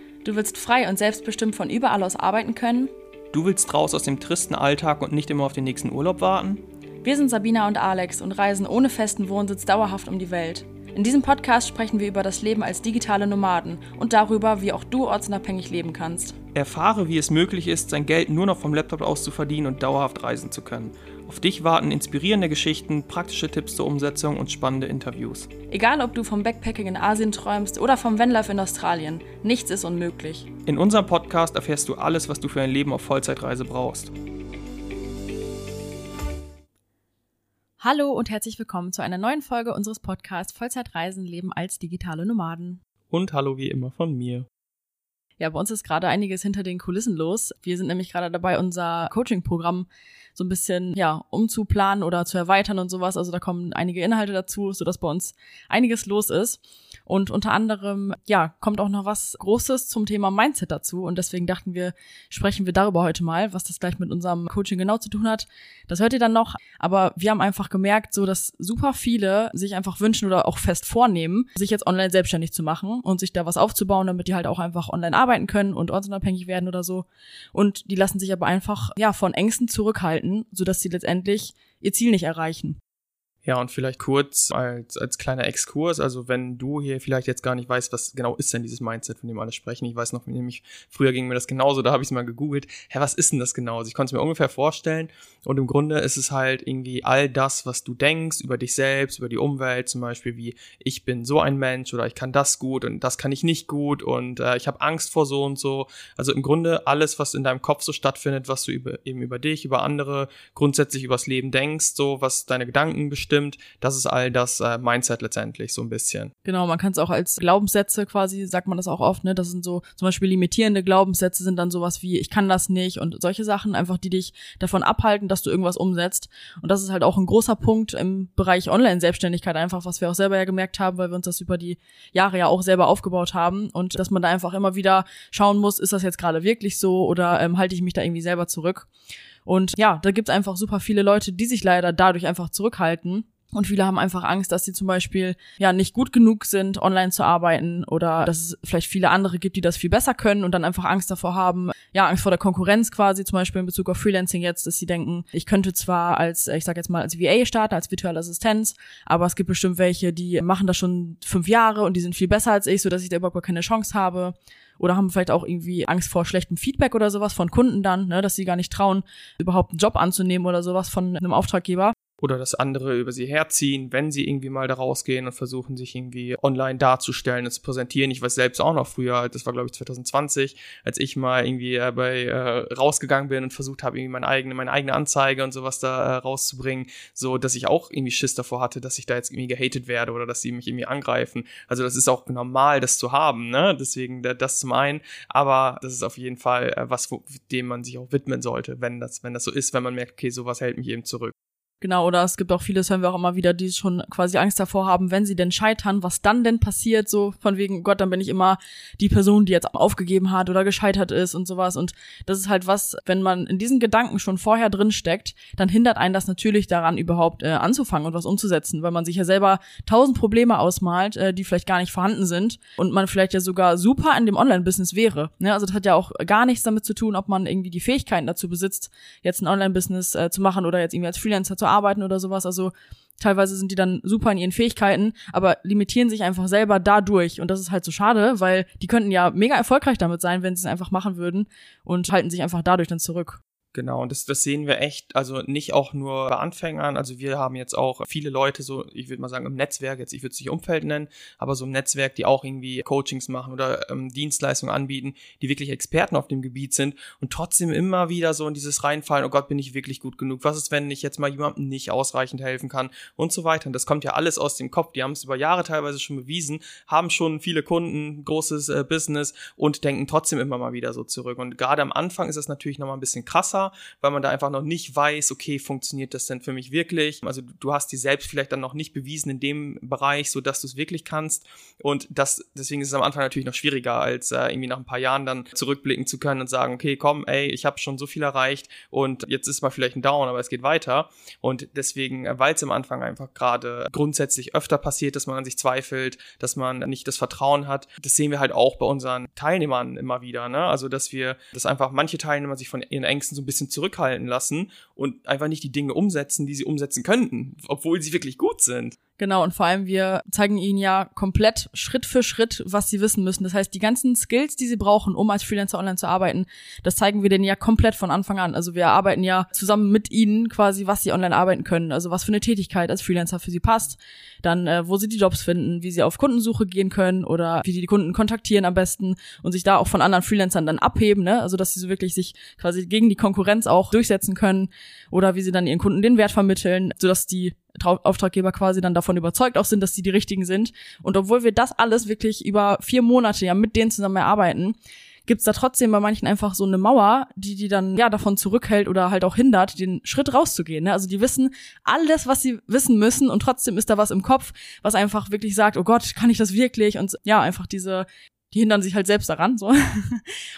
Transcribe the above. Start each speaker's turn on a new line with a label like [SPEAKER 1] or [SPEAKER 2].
[SPEAKER 1] Du willst frei und selbstbestimmt von überall aus arbeiten können?
[SPEAKER 2] Du willst raus aus dem tristen Alltag und nicht immer auf den nächsten Urlaub warten?
[SPEAKER 1] Wir sind Sabina und Alex und reisen ohne festen Wohnsitz dauerhaft um die Welt. In diesem Podcast sprechen wir über das Leben als digitale Nomaden und darüber, wie auch du ortsunabhängig leben kannst.
[SPEAKER 2] Erfahre, wie es möglich ist, sein Geld nur noch vom Laptop aus zu verdienen und dauerhaft reisen zu können. Auf dich warten inspirierende Geschichten, praktische Tipps zur Umsetzung und spannende Interviews.
[SPEAKER 1] Egal, ob du vom Backpacking in Asien träumst oder vom Vanlife in Australien, nichts ist unmöglich.
[SPEAKER 2] In unserem Podcast erfährst du alles, was du für ein Leben auf Vollzeitreise brauchst.
[SPEAKER 1] Hallo und herzlich willkommen zu einer neuen Folge unseres Podcasts Vollzeitreisen leben als digitale Nomaden.
[SPEAKER 2] Und hallo wie immer von mir.
[SPEAKER 1] Ja, bei uns ist gerade einiges hinter den Kulissen los. Wir sind nämlich gerade dabei, unser Coaching-Programm so ein bisschen ja umzuplanen oder zu erweitern und sowas. Also da kommen einige Inhalte dazu, sodass bei uns einiges los ist. Und unter anderem, ja, kommt auch noch was Großes zum Thema Mindset dazu. Und deswegen dachten wir, sprechen wir darüber heute mal, was das gleich mit unserem Coaching genau zu tun hat. Das hört ihr dann noch. Aber wir haben einfach gemerkt, so dass super viele sich einfach wünschen oder auch fest vornehmen, sich jetzt online selbstständig zu machen und sich da was aufzubauen, damit die halt auch einfach online arbeiten können und ortsunabhängig werden oder so. Und die lassen sich aber einfach, ja, von Ängsten zurückhalten, sodass sie letztendlich ihr Ziel nicht erreichen.
[SPEAKER 2] Ja, und vielleicht kurz als, als kleiner Exkurs, also wenn du hier vielleicht jetzt gar nicht weißt, was genau ist denn dieses Mindset, von dem alle sprechen. Ich weiß noch, nämlich früher ging mir das genauso, da habe ich es mal gegoogelt. Hä, was ist denn das genau? Also ich konnte es mir ungefähr vorstellen und im Grunde ist es halt irgendwie all das, was du denkst über dich selbst, über die Umwelt, zum Beispiel wie ich bin so ein Mensch oder ich kann das gut und das kann ich nicht gut und äh, ich habe Angst vor so und so. Also im Grunde alles, was in deinem Kopf so stattfindet, was du über, eben über dich, über andere, grundsätzlich übers Leben denkst, so was deine Gedanken bestimmt stimmt. Das ist all das äh, Mindset letztendlich so ein bisschen.
[SPEAKER 1] Genau, man kann es auch als Glaubenssätze quasi, sagt man das auch oft, ne? Das sind so zum Beispiel limitierende Glaubenssätze sind dann sowas wie ich kann das nicht und solche Sachen einfach, die dich davon abhalten, dass du irgendwas umsetzt. Und das ist halt auch ein großer Punkt im Bereich Online-Selbstständigkeit einfach, was wir auch selber ja gemerkt haben, weil wir uns das über die Jahre ja auch selber aufgebaut haben und dass man da einfach immer wieder schauen muss, ist das jetzt gerade wirklich so oder ähm, halte ich mich da irgendwie selber zurück? Und ja, da gibt's einfach super viele Leute, die sich leider dadurch einfach zurückhalten. Und viele haben einfach Angst, dass sie zum Beispiel ja nicht gut genug sind, online zu arbeiten oder dass es vielleicht viele andere gibt, die das viel besser können und dann einfach Angst davor haben, ja, Angst vor der Konkurrenz quasi, zum Beispiel in Bezug auf Freelancing jetzt, dass sie denken, ich könnte zwar als, ich sag jetzt mal, als VA starten, als virtuelle Assistenz, aber es gibt bestimmt welche, die machen das schon fünf Jahre und die sind viel besser als ich, so dass ich da überhaupt keine Chance habe oder haben vielleicht auch irgendwie Angst vor schlechtem Feedback oder sowas von Kunden dann, ne, dass sie gar nicht trauen, überhaupt einen Job anzunehmen oder sowas von einem Auftraggeber
[SPEAKER 2] oder dass andere über sie herziehen, wenn sie irgendwie mal da rausgehen und versuchen, sich irgendwie online darzustellen und zu präsentieren. Ich weiß selbst auch noch früher, das war glaube ich 2020, als ich mal irgendwie äh, bei äh, rausgegangen bin und versucht habe, irgendwie meine eigene, meine eigene Anzeige und sowas da äh, rauszubringen, so dass ich auch irgendwie Schiss davor hatte, dass ich da jetzt irgendwie gehatet werde oder dass sie mich irgendwie angreifen. Also das ist auch normal, das zu haben, ne? Deswegen das zum einen, aber das ist auf jeden Fall äh, was, wo, dem man sich auch widmen sollte, wenn das, wenn das so ist, wenn man merkt, okay, sowas hält mich eben zurück.
[SPEAKER 1] Genau, oder es gibt auch viele, das hören wir auch immer wieder, die schon quasi Angst davor haben, wenn sie denn scheitern, was dann denn passiert, so von wegen, Gott, dann bin ich immer die Person, die jetzt aufgegeben hat oder gescheitert ist und sowas. Und das ist halt was, wenn man in diesen Gedanken schon vorher drin steckt, dann hindert einen das natürlich daran, überhaupt äh, anzufangen und was umzusetzen, weil man sich ja selber tausend Probleme ausmalt, äh, die vielleicht gar nicht vorhanden sind und man vielleicht ja sogar super in dem Online-Business wäre. Ne? Also das hat ja auch gar nichts damit zu tun, ob man irgendwie die Fähigkeiten dazu besitzt, jetzt ein Online-Business äh, zu machen oder jetzt irgendwie als Freelancer zu arbeiten oder sowas. Also teilweise sind die dann super in ihren Fähigkeiten, aber limitieren sich einfach selber dadurch. Und das ist halt so schade, weil die könnten ja mega erfolgreich damit sein, wenn sie es einfach machen würden und halten sich einfach dadurch dann zurück.
[SPEAKER 2] Genau, und das, das sehen wir echt, also nicht auch nur bei Anfängern, also wir haben jetzt auch viele Leute so, ich würde mal sagen im Netzwerk, jetzt ich würde es nicht Umfeld nennen, aber so im Netzwerk, die auch irgendwie Coachings machen oder ähm, Dienstleistungen anbieten, die wirklich Experten auf dem Gebiet sind und trotzdem immer wieder so in dieses reinfallen, oh Gott, bin ich wirklich gut genug? Was ist, wenn ich jetzt mal jemandem nicht ausreichend helfen kann und so weiter? Und das kommt ja alles aus dem Kopf, die haben es über Jahre teilweise schon bewiesen, haben schon viele Kunden, großes äh, Business und denken trotzdem immer mal wieder so zurück. Und gerade am Anfang ist es natürlich nochmal ein bisschen krasser, unsicher, weil man da einfach noch nicht weiß, okay, funktioniert das denn für mich wirklich? Also du hast dir selbst vielleicht dann noch nicht bewiesen in dem Bereich, so dass du es wirklich kannst. Und das, deswegen ist es am Anfang natürlich noch schwieriger, als äh, irgendwie nach ein paar Jahren dann zurückblicken zu können und sagen, okay, komm, ey, ich habe schon so viel erreicht und jetzt ist mal vielleicht ein Down, aber es geht weiter. Und deswegen, äh, weil es am Anfang einfach gerade grundsätzlich öfter passiert, dass man an sich zweifelt, dass man nicht das Vertrauen hat, das sehen wir halt auch bei unseren Teilnehmern immer wieder. Ne? Also, dass wir, dass einfach manche Teilnehmer sich von ihren Ängsten so ein bisschen zurückhalten lassen und einfach nicht die Dinge umsetzen, die sie umsetzen könnten, obwohl sie wirklich gut sind.
[SPEAKER 1] Genau, und vor allem wir zeigen ihnen ja komplett Schritt für Schritt, was sie wissen müssen. Das heißt, die ganzen Skills, die sie brauchen, um als Freelancer online zu arbeiten, das zeigen wir denen ja komplett von Anfang an. Also wir arbeiten ja zusammen mit ihnen quasi, was sie online arbeiten können. Also was für eine Tätigkeit als Freelancer für sie passt. Dann, äh, wo sie die Jobs finden, wie sie auf Kundensuche gehen können oder wie die, die Kunden kontaktieren am besten und sich da auch von anderen Freelancern dann abheben, ne? Also dass sie so wirklich sich quasi gegen die Konkurrenz auch durchsetzen können oder wie sie dann ihren Kunden den Wert vermitteln, sodass die Auftraggeber quasi dann davon überzeugt auch sind, dass sie die richtigen sind. Und obwohl wir das alles wirklich über vier Monate ja mit denen zusammen erarbeiten, gibt's da trotzdem bei manchen einfach so eine Mauer, die die dann ja davon zurückhält oder halt auch hindert, den Schritt rauszugehen. Ne? Also die wissen alles, was sie wissen müssen und trotzdem ist da was im Kopf, was einfach wirklich sagt, oh Gott, kann ich das wirklich? Und ja, einfach diese, die hindern sich halt selbst daran. So.